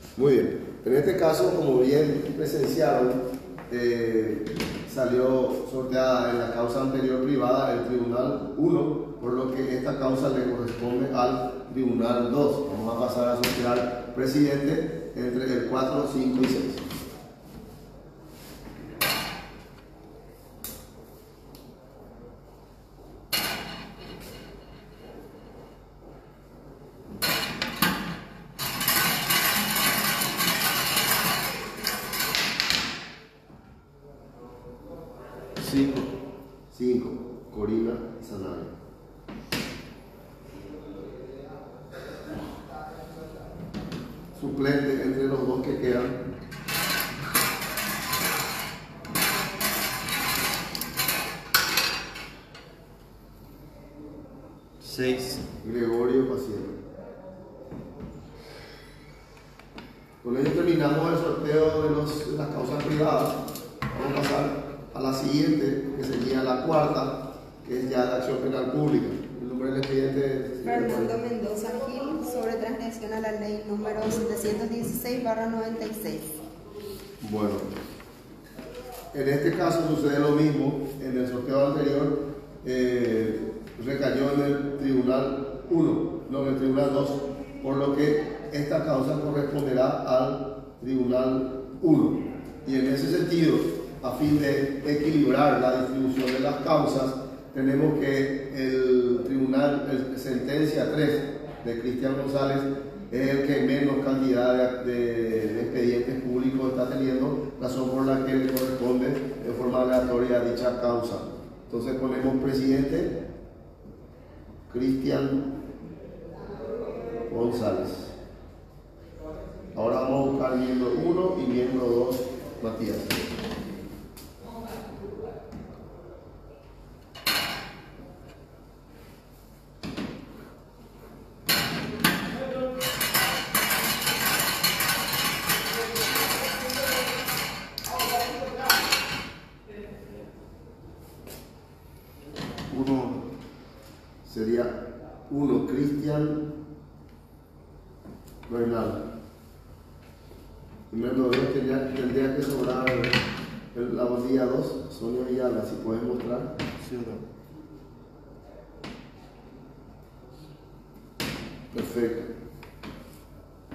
Muy bien, en este caso, como bien presenciaron, eh, salió sorteada en la causa anterior privada el Tribunal 1, por lo que esta causa le corresponde al Tribunal 2. Vamos a pasar a sortear presidente entre el 4, 5 y 6. Cinco. 5. Corina Sanabria. Suplente entre los dos que quedan. Seis. Gregorio Paciente. Con ello terminamos el sorteo de, los- de las causas privadas. Vamos a pasar a la siguiente, que sería la cuarta, que es ya la acción penal pública. El número del expediente es... Fernando Mendoza Gil sobre transgresión a la ley número 716-96. Bueno, en este caso sucede lo mismo. En el sorteo anterior eh, recayó en el Tribunal 1, no en el Tribunal 2, por lo que esta causa corresponderá al Tribunal 1. Y en ese sentido, a fin de equilibrar la distribución de las causas, tenemos que el Tribunal, el sentencia 3 de Cristian González, es el que menos cantidad de, expedientes públicos está teniendo, razón por la que le corresponde de forma aleatoria dicha causa. Entonces ponemos presidente Cristian González. Ahora vamos a buscar miembro 1 y miembro 2, Matías. Uno. Sería 1, Cristian Reinaldo. Miembro 2 tendría, tendría que sobrar la bolilla 2, Sonia Villalba, si puedes mostrar. Sí, no. Perfecto.